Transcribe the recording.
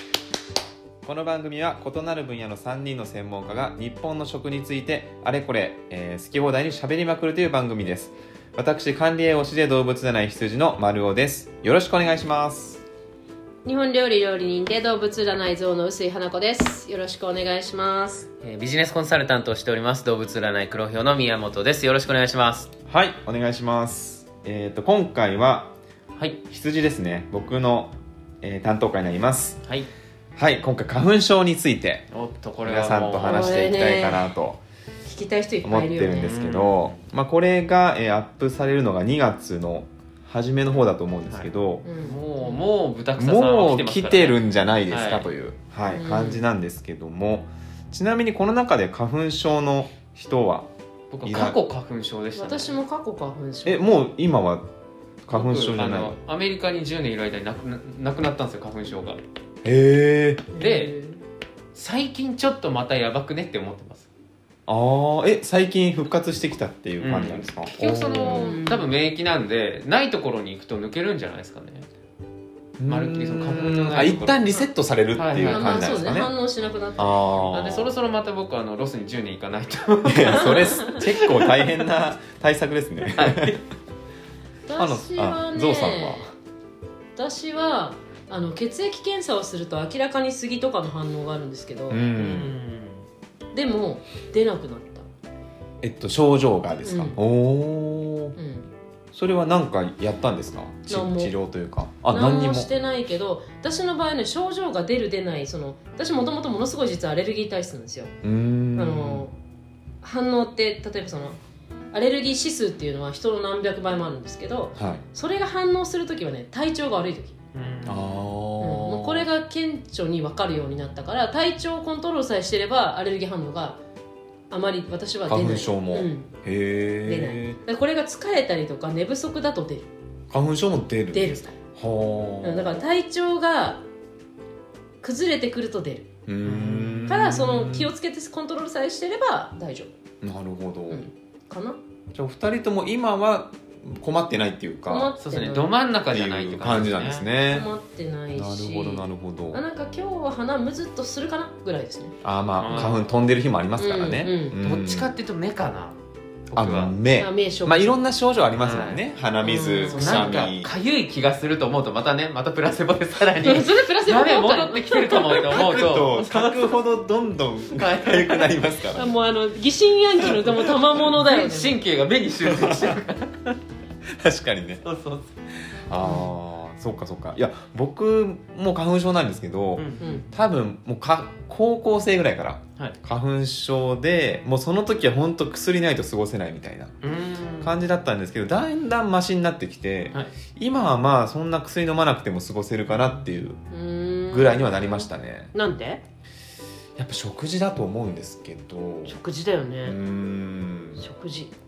この番組は異なる分野の3人の専門家が日本の食についてあれこれ、えー好き放題に喋りまくるという番組です私管理栄養士で動物占い羊の丸尾ですよろしくお願いします日本料理料理人で動物占い像の薄井花子ですよろしくお願いしますえービジネスコンサルタントをしております動物占い黒ひょうの宮本ですよろしくお願いしますはいお願いしますえっ、と今回ははい羊ですね僕の、えー担当会になりますはいはい今回花粉症についておっとこれは皆さんと話していきたいかなと、聞きたい人いっ思っぱいているよるんでねすけど、まあ、これが、えーアップされるのが2月の初めの方だと思うんですけど、うんもうもう豚草さんもはう来てます来から、ね、てるんじゃないですかはいという、はいうん感じなんですけどもちなみにこの中で花粉症の人は僕は過去花粉症でした、ね、私も過去花粉症えもう今は花粉症じゃない僕あのアメリカに10年いる間になくななくなったんですよ花粉症がへえでうん最近ちょっとまたやばくねって思ってますあーえ最近復活してきたっていう感じなんですか、結局そのうん多分免疫なんでないところに行くと抜けるんじゃないですかねうんまるっきりその花粉のないあ一旦リセットされるっていうはいま感じあなんそでうすねかね、反応しなくなったあなんあでそろそろまた僕あのロスに10年行かないといやそれチェックを大変な対策ですね。私はあねゾウさんは私はあの血液検査をすると明らかに杉とかの反応があるんですけど、うん、でも出なくなったえっと症状がですか。うんおお、うんそれは何かやったんですか。ち治何も療というか、あ何何にもも。してないけど私の場合ね症状が出る出ないその私もともとものすごい実はアレルギー体質なんですようーんあの反応って例えばそのアレルギー指数っていうのは人の何百倍もあるんですけどはい。それが反応する時はね体調が悪い時、うんああ、うんもうこれが顕著に分かるようになったから体調をコントロールさえしてればアレルギー反応があまり私は出ない花粉症もうん、へえ。だからこれが疲れたりとか寝不足だと出る花粉症も出る。出る、はうあ。んだから体調が崩れてくると出るうーん。からその気をつけてコントロールさえしてれば大丈なるほど。うん夫かなじゃあお二人とも今は困ってないっていう困か。ってそうですねないど真んっ中てじゃないっいてう感じなんですね。困ってないなるしほどなるほど。あなんか今日は鼻むずっとするかなぐらいですねあーまうあん花粉飛んでる日もありますからね、うんどっちかっていうと目かなあ僕は目あ目消まあいろんな症状ありますもんね、鼻う水んくしなゃんみかかゆい気がすると思うとまたねまたプラセボでさらに それプラスやべえ戻ってきてるかもって思書うくとと書くほどどんどん痒くなりますからもうあの疑心暗鬼のでも賜物だよね神経が目に集中してるから 確かにねそうそうああそっかそっかいや僕も花粉症なんですけど、そう、うん多分もうか高校生ぐらいからはい花粉症でもうその時は本当薬ないと過ごせないみたいなうん感じだったんですけどだんだんマシになってきて、はい今はまあそんな薬飲まなくても過ごせるかなっていううーんぐらいにはなりましたねなんでやっぱ食事だと思うんですけど食事だようーねん食事